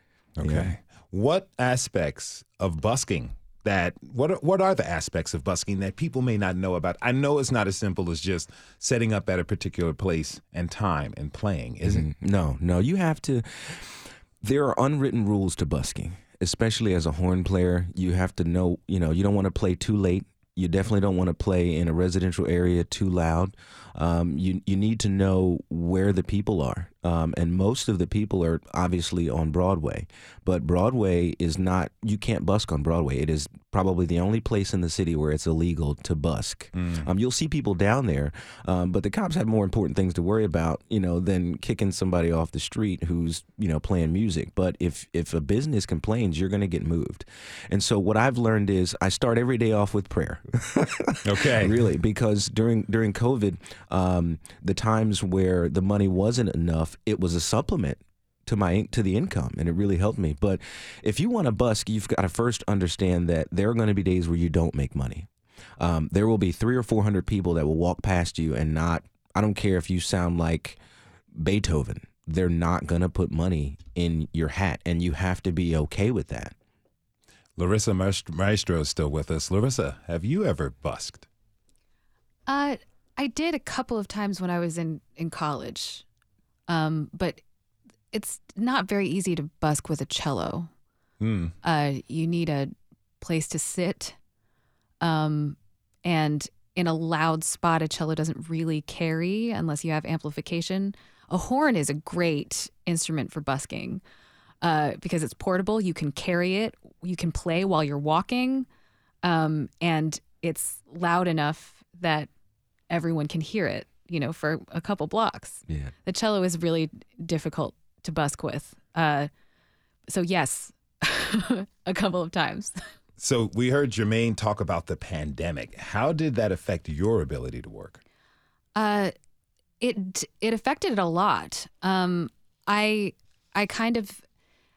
Okay. What aspects of busking that what are, what are the aspects of busking that people may not know about? I know it's not as simple as just setting up at a particular place and time and playing, is it? Mm, No, no. You have to. There are unwritten rules to busking, especially as a horn player. You have to know, you know, you don't want to play too late. You definitely don't want to play in a residential area too loud. Um, you you need to know where the people are, um, and most of the people are obviously on Broadway. But Broadway is not. You can't busk on Broadway. It is probably the only place in the city where it's illegal to busk. Um, you'll see people down there, um, but the cops have more important things to worry about, you know, than kicking somebody off the street who's you know playing music. But if if a business complains, you're going to get moved. And so what I've learned is I start every day off with prayer. Okay. really, because during during COVID, um, the times where the money wasn't enough, it was a supplement to my to the income, and it really helped me. But if you want to busk, you've got to first understand that there are going to be days where you don't make money. Um, there will be three or four hundred people that will walk past you and not. I don't care if you sound like Beethoven. They're not going to put money in your hat, and you have to be okay with that. Larissa Maestro is still with us. Larissa, have you ever busked? Uh, I did a couple of times when I was in in college, um, but it's not very easy to busk with a cello. Hmm. Uh, you need a place to sit, um, and in a loud spot, a cello doesn't really carry unless you have amplification. A horn is a great instrument for busking uh, because it's portable. You can carry it. You can play while you're walking, um, and it's loud enough that everyone can hear it. You know, for a couple blocks. Yeah. The cello is really difficult to busk with. Uh, so yes, a couple of times. So we heard Jamaine talk about the pandemic. How did that affect your ability to work? Uh, it it affected it a lot. Um, I I kind of